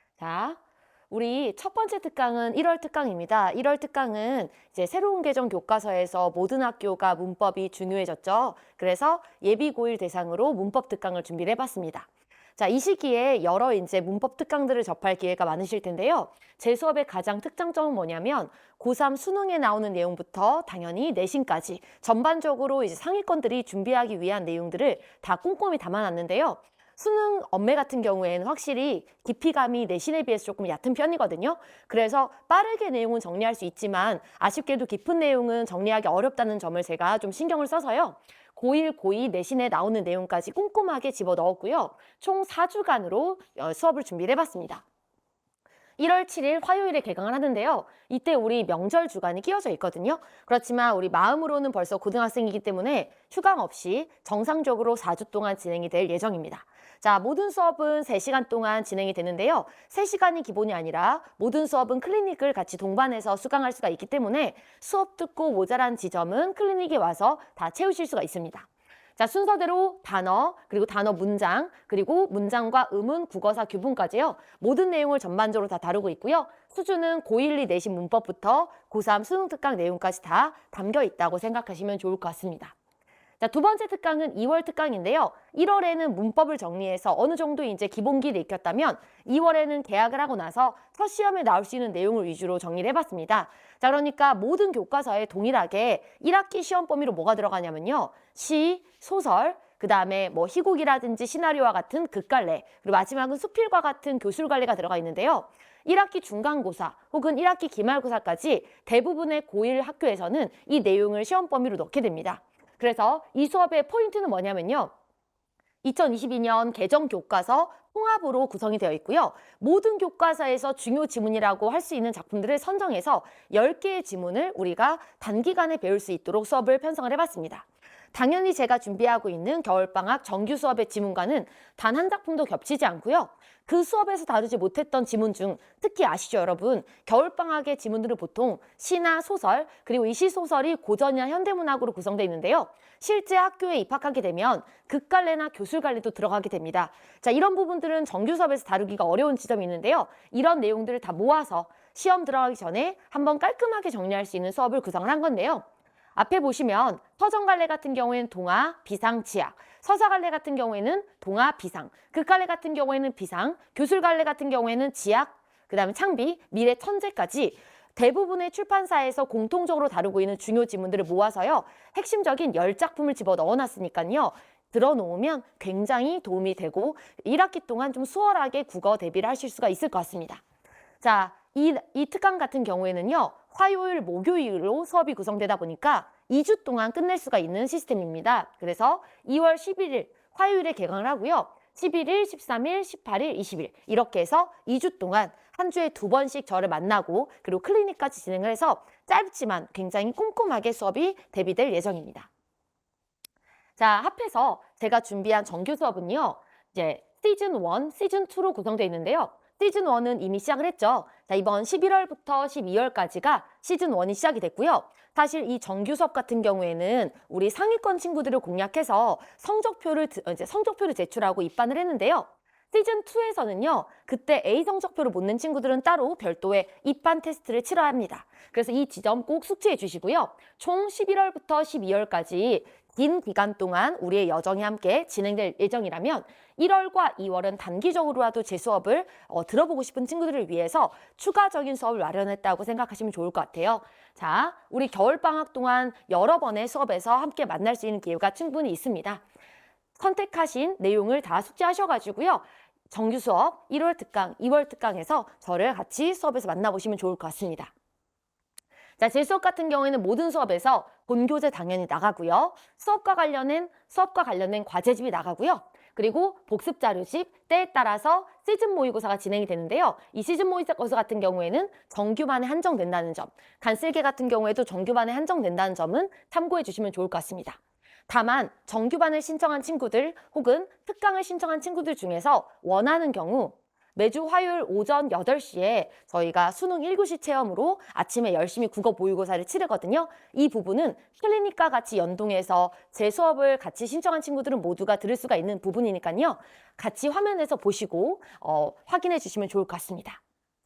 자, 우리 첫 번째 특강은 1월 특강입니다. 1월 특강은 이제 새로운 개정 교과서에서 모든 학교가 문법이 중요해졌죠. 그래서 예비 고1 대상으로 문법 특강을 준비를 해봤습니다. 자, 이 시기에 여러 이제 문법 특강들을 접할 기회가 많으실 텐데요. 제 수업의 가장 특장점은 뭐냐면 고3 수능에 나오는 내용부터 당연히 내신까지 전반적으로 이제 상위권들이 준비하기 위한 내용들을 다 꼼꼼히 담아놨는데요. 수능 엄매 같은 경우에는 확실히 깊이감이 내신에 비해서 조금 얕은 편이거든요. 그래서 빠르게 내용은 정리할 수 있지만 아쉽게도 깊은 내용은 정리하기 어렵다는 점을 제가 좀 신경을 써서요. 고1, 고2 내신에 나오는 내용까지 꼼꼼하게 집어 넣었고요. 총 4주간으로 어, 수업을 준비를 해봤습니다. 1월 7일 화요일에 개강을 하는데요. 이때 우리 명절 주간이 끼어져 있거든요. 그렇지만 우리 마음으로는 벌써 고등학생이기 때문에 휴강 없이 정상적으로 4주 동안 진행이 될 예정입니다. 자, 모든 수업은 3시간 동안 진행이 되는데요. 3시간이 기본이 아니라 모든 수업은 클리닉을 같이 동반해서 수강할 수가 있기 때문에 수업 듣고 모자란 지점은 클리닉에 와서 다 채우실 수가 있습니다. 자, 순서대로 단어, 그리고 단어 문장, 그리고 문장과 의문, 국어사, 규분까지요. 모든 내용을 전반적으로 다 다루고 있고요. 수준은 고1, 2 내신 문법부터 고3 수능 특강 내용까지 다 담겨 있다고 생각하시면 좋을 것 같습니다. 자, 두 번째 특강은 2월 특강인데요. 1월에는 문법을 정리해서 어느 정도 이제 기본기를 익혔다면 2월에는 개학을 하고 나서 첫 시험에 나올 수 있는 내용을 위주로 정리를 해봤습니다. 자, 그러니까 모든 교과서에 동일하게 1학기 시험 범위로 뭐가 들어가냐면요. 시, 소설, 그 다음에 뭐 희곡이라든지 시나리오와 같은 극갈래, 그리고 마지막은 수필과 같은 교술갈래가 들어가 있는데요. 1학기 중간고사 혹은 1학기 기말고사까지 대부분의 고1 학교에서는 이 내용을 시험 범위로 넣게 됩니다. 그래서 이 수업의 포인트는 뭐냐면요. 2022년 개정 교과서 통합으로 구성이 되어 있고요. 모든 교과서에서 중요 지문이라고 할 수 있는 작품들을 선정해서 10개의 지문을 우리가 단기간에 배울 수 있도록 수업을 편성을 해봤습니다. 당연히 제가 준비하고 있는 겨울방학 정규 수업의 지문과는 단 한 작품도 겹치지 않고요. 그 수업에서 다루지 못했던 지문 중 특히 아시죠 여러분? 겨울방학의 지문들은 보통 시나 소설 그리고 이 시소설이 고전이나 현대문학으로 구성되어 있는데요. 실제 학교에 입학하게 되면 극갈래나 교술갈래도 들어가게 됩니다. 자 이런 부분들은 정규 수업에서 다루기가 어려운 지점이 있는데요. 이런 내용들을 다 모아서 시험 들어가기 전에 한번 깔끔하게 정리할 수 있는 수업을 구성을 한 건데요. 앞에 보시면 서정갈래 같은 경우에는 동화, 비상, 지약, 서사갈래 같은 경우에는 동화, 비상, 극갈래 같은 경우에는 비상, 교술갈래 같은 경우에는 지약, 그 다음에 창비, 미래, 천재까지 대부분의 출판사에서 공통적으로 다루고 있는 중요 지문들을 모아서요. 핵심적인 열작품을 집어 넣어놨으니까요. 들어놓으면 굉장히 도움이 되고 1학기 동안 좀 수월하게 국어 대비를 하실 수가 있을 것 같습니다. 자, 이, 이 특강 같은 경우에는요. 화요일, 목요일로 수업이 구성되다 보니까 2주 동안 끝낼 수가 있는 시스템입니다. 그래서 2월 11일 화요일에 개강을 하고요. 11일, 13일, 18일, 20일 이렇게 해서 2주 동안 한 주에 두 번씩 저를 만나고 그리고 클리닉까지 진행을 해서 짧지만 굉장히 꼼꼼하게 수업이 대비될 예정입니다. 자, 합해서 제가 준비한 정규 수업은요. 이제 시즌 1, 시즌 2로 구성되어 있는데요. 시즌 1은 이미 시작을 했죠. 자, 이번 11월부터 12월까지가 시즌 1이 시작이 됐고요. 사실 이 정규 수업 같은 경우에는 우리 상위권 친구들을 공략해서 성적표를 드- 이제 성적표를 제출하고 입반을 했는데요. 시즌 2에서는요. 그때 A 성적표를 못 낸 친구들은 따로 별도의 입반 테스트를 치러야 합니다. 그래서 이 지점 꼭 숙지해 주시고요. 총 11월부터 12월까지 긴 기간 동안 우리의 여정이 함께 진행될 예정이라면 1월과 2월은 단기적으로라도 제 수업을 어, 들어보고 싶은 친구들을 위해서 추가적인 수업을 마련했다고 생각하시면 좋을 것 같아요. 자, 우리 겨울방학 동안 여러 번의 수업에서 함께 만날 수 있는 기회가 충분히 있습니다. 선택하신 내용을 다 숙지하셔가지고요. 정규 수업 1월 특강, 2월 특강에서 저를 같이 수업에서 만나보시면 좋을 것 같습니다. 자, 제 수업 같은 경우에는 모든 수업에서 본교재 당연히 나가고요. 수업과 관련된 수업과 관련된 과제집이 나가고요. 그리고 복습 자료집 때에 따라서 시즌 모의고사가 진행이 되는데요. 이 시즌 모의고사 같은 경우에는 정규반에 한정된다는 점, 간쓸개 같은 경우에도 정규반에 한정된다는 점은 참고해 주시면 좋을 것 같습니다. 다만 정규반을 신청한 친구들 혹은 특강을 신청한 친구들 중에서 원하는 경우 매주 화요일 오전 8시에 저희가 수능 1교시 체험으로 아침에 열심히 국어 모의고사를 치르거든요. 이 부분은 클리닉과 같이 연동해서 제 수업을 같이 신청한 친구들은 모두가 들을 수가 있는 부분이니까요. 같이 화면에서 보시고 어, 확인해 주시면 좋을 것 같습니다.